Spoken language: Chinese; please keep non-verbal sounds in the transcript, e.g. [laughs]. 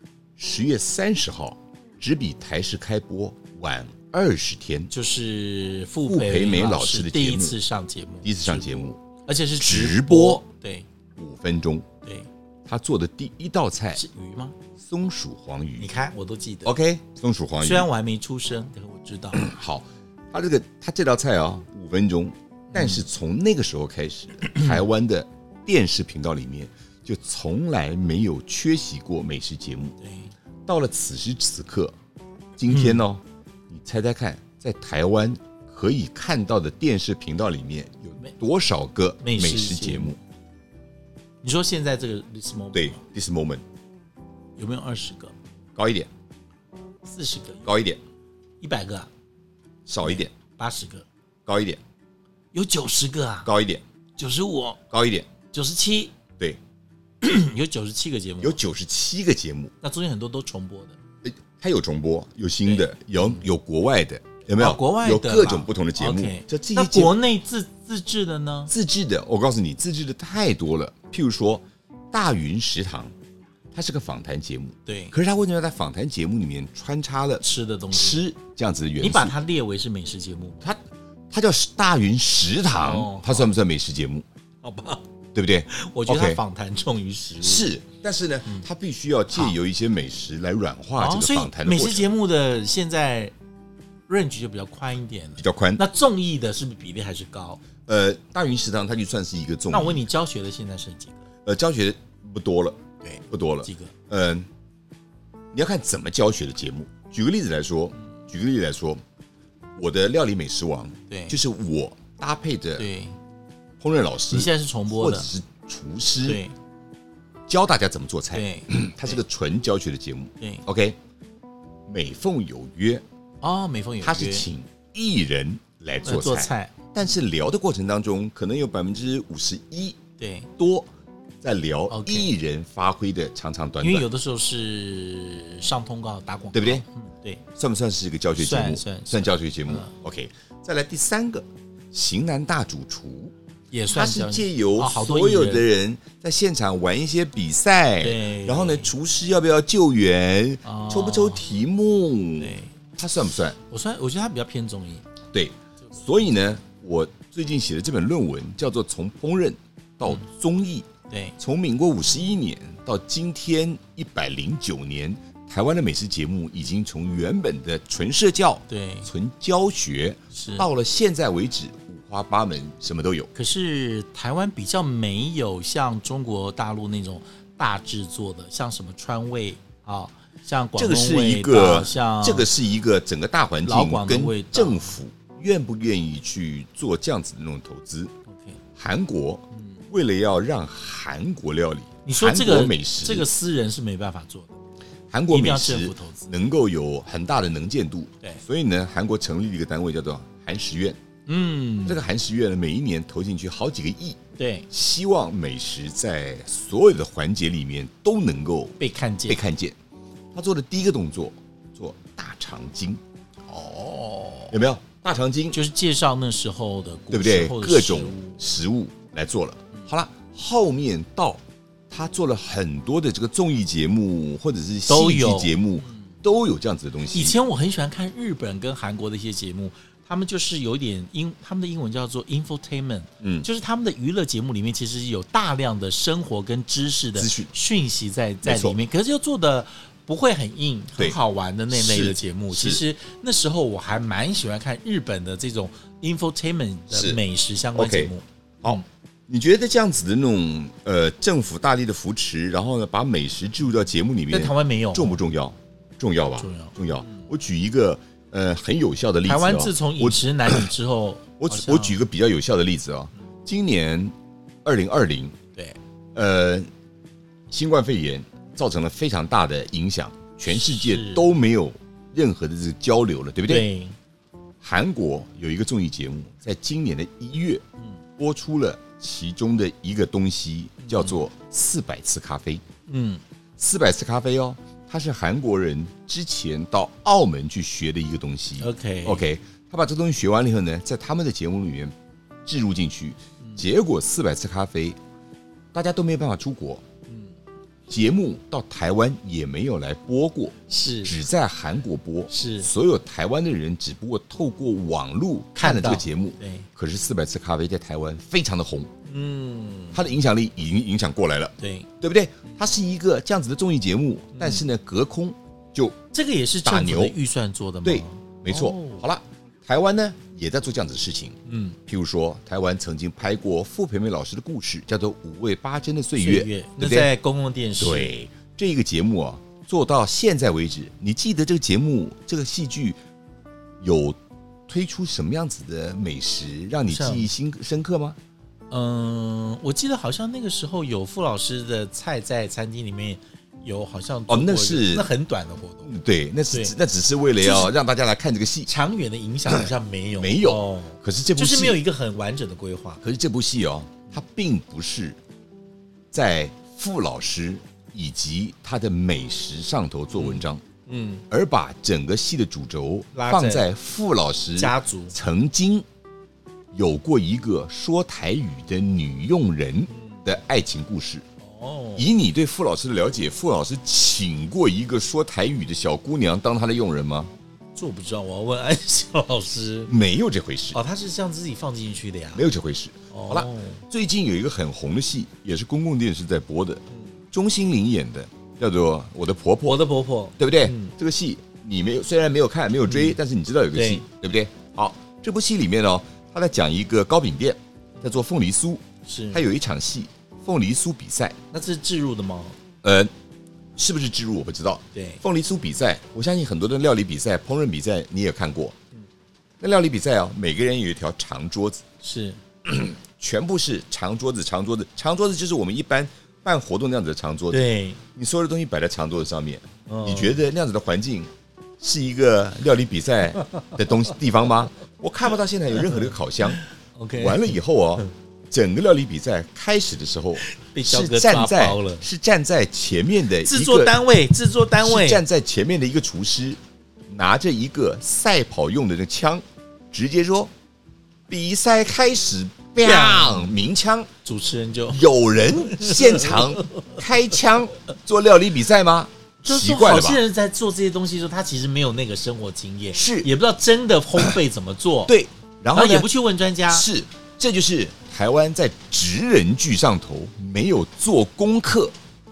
十月三十号只比台视开播晚二十天，就是傅傅培梅老老师的第节一目次上节目，第一次上节目而且是直播播，对五分钟，对，他做的第一道菜是鱼吗？松鼠黄你鱼。看我都记得， OK，松鼠黄鱼虽。然我还没出生，但是我知道，好，他这个他这道菜啊五分钟，嗯但是从那个时候开始，台湾的电视频道里面就从来没有缺席过美食节目。对，到了此时此刻，今天呢、嗯你猜猜看，在台湾可以看到的电视频道里面有多少个美美食食节目？你说现在这个 this moment 对，this moment 有没有二十个、高一点，四十个、高一点，一百个啊、少一点，八十个，高一点，有九十个啊，高一点，九十五、高一点，九十七，对，有九十七个节目，有九十七个节目，那中间很多都重播的，诶它有重播，有新的，有有国外的，有没有？哦国外的有啦各种不同的节目 OK，。这这那些节目国内自自制的呢？自制的，我告诉你，自制的太多了。譬如说大云食堂，它是个访谈节目，对，可是他为什么要在访谈节目里面穿插了吃的东西，吃这样子的元素？你把它列为是美食节目吗？它它叫大云食哦堂，它算不算美食节目？好吧，对不对？我觉得它 OK 访谈重于食物。是，但是呢，它必须要借由一些美食来软化哦，啊这嗯所个访谈以的美过食程，节目的现在 range 就比较宽一点了比。较宽。那综艺的是不是比例还是高？呃，大云食堂它就算是一个综那我艺，问你，教学的现在剩几个？呃，教学不多了，对，不多了几。个？嗯，你要看怎么教学的节目。举个例子来说，举个例子来说，我的料理美食王，对就是我搭配的对，烹饪老师，你现在是重播或者的，是厨师对教大家怎么做菜，嗯对它是个纯教学的节目。对。 OK，美凤有约，哦，美凤有约它是请艺人来呃做做菜，菜，但是聊的过程当中，可能有百分之五十一对，多在聊 OK 艺人发挥的长长短因为短，有的时候是上通告打广告，对不对？嗯，对，算不算是一个教学节目？算算嗯教学节目。OK，再来第三个，型男大主厨。也他算是教育借哦由好多所有艺的人在现场玩一些比赛对，然后呢，厨师要不要救援哦，抽不抽题目，对，他算不算？我算我觉得他比较偏综艺，对，所以呢，我最近写的这本论文叫做《从烹饪到综艺：对，从民国五十一年到今天一百零九年，台湾的美食节目已经从原本的纯社教、对纯教学，是。到了现在为止五花八门，什么都有。可是台湾比较没有像中国大陆那种大制作的，像什么川味啊，像广这东个是味一个道像这个是一个整个大环老广境的味跟道政府愿不愿意去做这样子的那种投资。 OK。韩国为了要让韩国料理，嗯你说这韩个国美食，这个私人是没办法做的，韩一国定美要政食府投资能够有很大的能见度，对所以呢，韩国成立了一个单位叫做韩食院。嗯，这个韩食院呢，每一年投进去好几个亿，对，希望美食在所有的环节里面都能够被看见，被看见。他做的第一个动作做大肠经，哦，有没有？大肠经，就是介绍那时候的故事对不对或？者各食物种食物来做了。好了，后面到他做了很多的这个综艺节目或者是都戏有嗯剧节目，都有这样子的东西。以前我很喜欢看日本跟韩国的一些节目，他们就是有点英，他们的英文叫做 infotainment，嗯就是他们的娱乐节目里面其实有大量的生活跟知识的资讯讯息在在没错里面，可是又做的。不会很硬，对很好玩的那类是的节目。其是实那时候我还蛮喜欢看日本的这种 infotainment 的是美食相关 OK 节目。好，你觉得这样子的那种呃政府大力的扶持，然后呢把美食置入到节目里在面，台湾没有，重不重要？重要吧，重要我举一个呃很有效的例子、哦，台湾自从我饮食男女之后，我好举像我举一个比较有效的例子啊、今年二零二零，对呃，新冠肺炎造成了非常大的影响，全世界是都没有任何的这个交流了，对不对？对韩国有一个综艺节目，在今年的一月嗯播出了其中的一个东西，叫做“四百次咖啡”。嗯，四百次咖啡哦，它是韩国人之前到澳门去学的一个东西。 OK OK，他把这东西学完了以后呢，在他们的节目里面置入进去，嗯结果四百次咖啡大家都没有办法出国，嗯节目到台湾也没有来播过，是只在韩国播，是所有台湾的人只不过透过网络看了这个节目。对，可是四百次咖啡在台湾非常的红，嗯，它的影响力已经影响过来了。对，对不对？它是一个这样子的综艺节目，嗯但是呢，隔空就这个也是打政府牛的预算做的吗？对，没错哦。好了，台湾呢也在做这样子的事情，嗯，譬如说，台湾曾经拍过傅培梅老师的故事，叫做《五味八珍的岁月》，对那不对？在公共电视，对，这一个节目啊，做到现在为止，你记得这个节目这个戏剧有推出什么样子的美食，让你是记啊忆深深刻吗？嗯，我记得好像那个时候有傅老师的菜在餐厅里面有，好像哦做过那一个是嗯那很短的活动，对，那对是那只是为了要让大家来看这个戏，长远的影响好像没有， [coughs] 没有哦可是这部就是戏没有一个很完整的规划。可是这部戏哦，它并不是在傅老师以及他的美食上头做文章，嗯，而把整个戏的主轴拉在放在傅老师家族曾经有过一个说台语的女佣人的爱情故事。哦，以你对傅老师的了解，傅老师请过一个说台语的小姑娘当他的佣人吗？这我不知道，我要问安秀老师。没有这回事，哦，他是这样自己放进去的呀嗯没。有这回事。哦好了，最近有一个很红的戏，也是公共电视在播的，嗯钟欣凌演的，叫做《我的婆婆我》，的婆婆，对不对？这个戏你没有，虽然没有看，没有嗯追，但是你知道有个戏，对不对？好，这部戏里面呢，他在讲一个糕饼店在做凤梨酥，是他有一场戏凤梨酥比赛，那这是置入的吗？呃，是不是植入我不知道。对凤梨酥比赛，我相信很多的料理比赛、烹饪比赛你也看过。那料理比赛啊，每个人有一条长桌子，是全部是长桌子，长桌子，长桌子就是我们一般办活动那样子的长桌子。对，你所有的东西摆在长桌子上面，嗯你觉得那样子的环境是一个料理比赛的东西地 [laughs] 方吗？我看不到现在有任何的烤箱。 OK 完了以后哦，整个料理比赛开始的时候 [laughs] 被肖是哥抓站在包了是站在前面的一个制作单位，制作单位是站在前面的一个厨师，拿着一个赛跑用的那枪，直接说：“比赛开始 b 鸣枪。主持人就有人现场开枪做料理比赛吗？就是奇说怪好了吧些？人在做这些东西的时候，他其实没有那个生活经验，是也不知道真的烘焙怎么做，，对，然然后后啊呢也不去问专家，是，这就是台湾在职人剧上头没有做功课